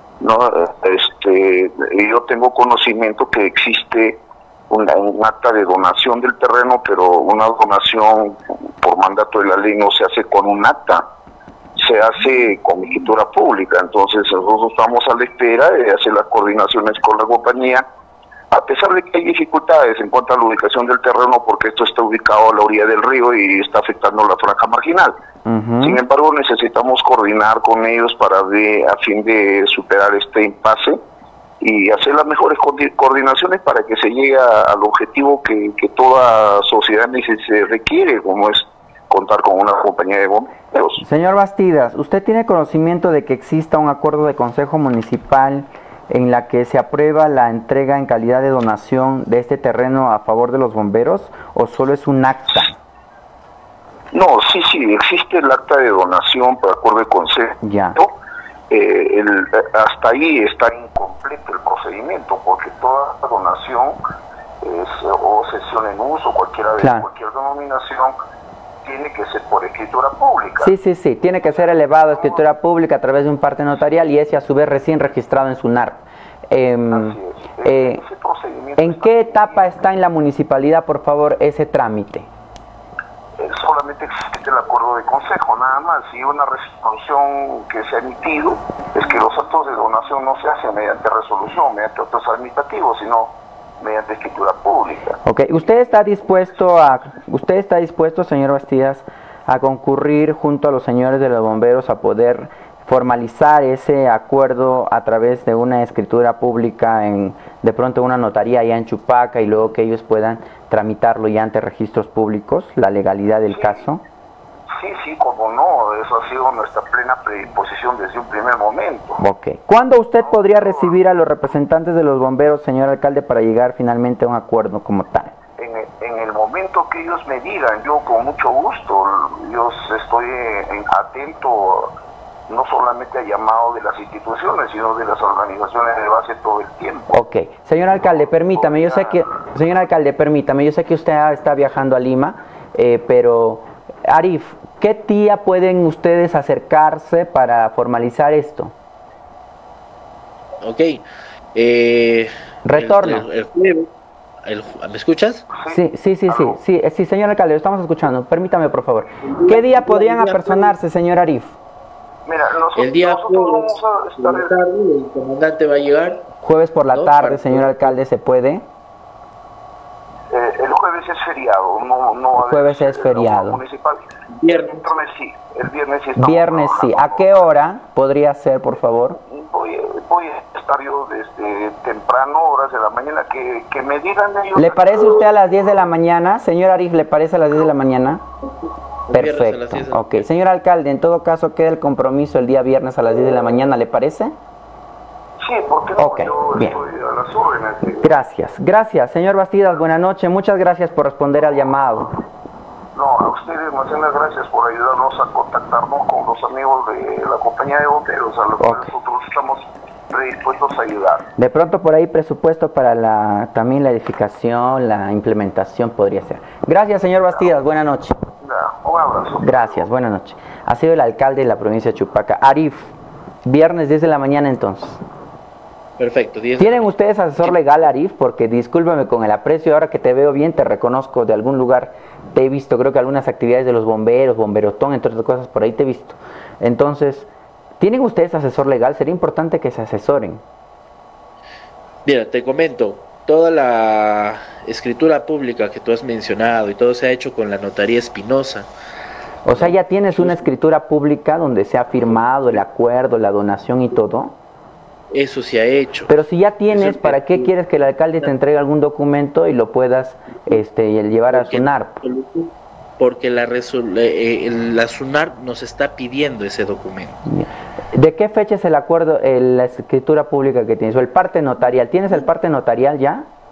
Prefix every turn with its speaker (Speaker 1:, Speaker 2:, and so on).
Speaker 1: No este yo tengo conocimiento que existe un acta de donación del terreno pero una donación por mandato de la ley no se hace con un acta se hace con escritura pública. Entonces nosotros estamos a la espera de hacer las coordinaciones con la compañía a pesar de que hay dificultades en cuanto a la ubicación del terreno, porque esto está ubicado a la orilla del río y está afectando la franja marginal. Sin embargo, necesitamos coordinar con ellos para de, a fin de superar este impasse y hacer las mejores coordinaciones para que se llegue al objetivo que, que toda sociedad se requiere, como es contar con una compañía de bomberos.
Speaker 2: Señor Bastidas, ¿usted tiene conocimiento de que exista un acuerdo de Consejo Municipal en la que se aprueba la entrega en calidad de donación de este terreno a favor de los bomberos o solo es un acta?
Speaker 1: No, sí, sí, existe el acta de donación por acuerdo de consejo.
Speaker 2: Ya.
Speaker 1: Eh, hasta ahí está incompleto el procedimiento porque toda donación o sesión en uso, cualquiera de cualquier denominación, tiene que ser por escritura pública.
Speaker 2: Sí, sí, sí, tiene que ser elevado a escritura pública a través de un parte notarial y ese a su vez recién registrado en SUNAR. Em, eh, ¿En qué etapa está en la municipalidad, por favor, ese trámite?
Speaker 1: Eh, solamente existe el acuerdo de consejo, nada más, y una resolución que se ha emitido es que los actos de donación no se hacen mediante resolución, mediante actos administrativos, sino mediante escritura pública.
Speaker 2: Ok, ¿usted está dispuesto a, usted está dispuesto, señor Bastidas, a concurrir junto a los señores de los bomberos a poder formalizar ese acuerdo a través de una escritura pública en de pronto una notaría allá en Chupaca y luego que ellos puedan tramitarlo ya ante registros públicos, la legalidad del caso?
Speaker 1: Sí, sí, como no, eso ha sido nuestra plena predisposición desde un primer momento.
Speaker 2: Ok. ¿Cuándo usted podría recibir a los representantes de los bomberos, señor alcalde, para llegar finalmente a un acuerdo como tal?
Speaker 1: En, en el momento que ellos me digan, yo con mucho gusto, yo estoy en, atento no solamente a llamado de las instituciones, sino de las organizaciones de base todo el tiempo.
Speaker 2: Ok. Señor alcalde, permítame, yo sé que, señor alcalde, permítame, yo sé que usted está viajando a Lima, eh, pero Arif, ¿qué día pueden ustedes acercarse para formalizar esto?
Speaker 3: Ok. Eh,
Speaker 2: Retorno.
Speaker 3: ¿Me escuchas?
Speaker 2: Sí, sí, sí, sí, sí, sí, señor alcalde, lo estamos escuchando. Permítame, por favor. ¿Qué día podrían apersonarse, señor Arif?
Speaker 1: Mira, nosotros,
Speaker 3: el día
Speaker 1: jueves,
Speaker 3: por la tarde, el comandante va a llegar.
Speaker 2: Jueves por la tarde, señor alcalde, ¿se puede?
Speaker 1: Eh, el jueves es feriado, no, no
Speaker 2: el jueves es feriado.
Speaker 1: Municipal. Viernes. sí, el viernes sí.
Speaker 2: Viernes sí. ¿A qué hora podría ser, por favor?
Speaker 1: Voy, voy a estar yo desde temprano, horas de la mañana, que, que me digan ellos.
Speaker 2: ¿Le parece usted a las 10 de la mañana? Señor Arif, ¿le parece a las 10 de la mañana? Perfecto. Ok, señor alcalde, en todo caso queda el compromiso el día viernes a las 10 de la mañana, ¿le parece?
Speaker 1: Sí, porque no, bien. a las órdenes.
Speaker 2: Gracias, gracias, señor Bastidas, buenas noches, muchas gracias por responder al llamado.
Speaker 1: No, a ustedes muchas gracias por ayudarnos a contactarnos con los amigos de la compañía de bomberos, a los que nosotros estamos predispuestos a ayudar.
Speaker 2: De pronto por ahí presupuesto para la también la edificación, la implementación podría ser. Gracias, señor Bastidas, buenas noches.
Speaker 1: Un abrazo.
Speaker 2: Gracias, buenas noches. Ha sido el alcalde de la provincia de Chupaca. Arif, viernes 10 de la mañana entonces.
Speaker 3: Perfecto.
Speaker 2: ¿Tienen ustedes asesor legal, Arif? Porque discúlpame con el aprecio, ahora que te veo bien, te reconozco de algún lugar, te he visto, creo que algunas actividades de los bomberos, bomberotón, entre otras cosas, por ahí te he visto. Entonces, ¿tienen ustedes asesor legal? Sería importante que se asesoren.
Speaker 3: Mira, te comento, toda la escritura pública que tú has mencionado y todo se ha hecho con la notaría Espinosa.
Speaker 2: O sea, ya tienes una escritura pública donde se ha firmado el acuerdo, la donación y todo.
Speaker 3: Eso se ha hecho.
Speaker 2: Pero si ya tienes, ¿para qué quieres que el alcalde te entregue algún documento y lo puedas este, llevar a SUNAR?
Speaker 3: Porque la, eh, la SUNAR nos está pidiendo ese documento.
Speaker 2: ¿De qué fecha es el acuerdo, la escritura pública que tienes? ¿O el parte notarial? ¿Tienes el parte notarial ya?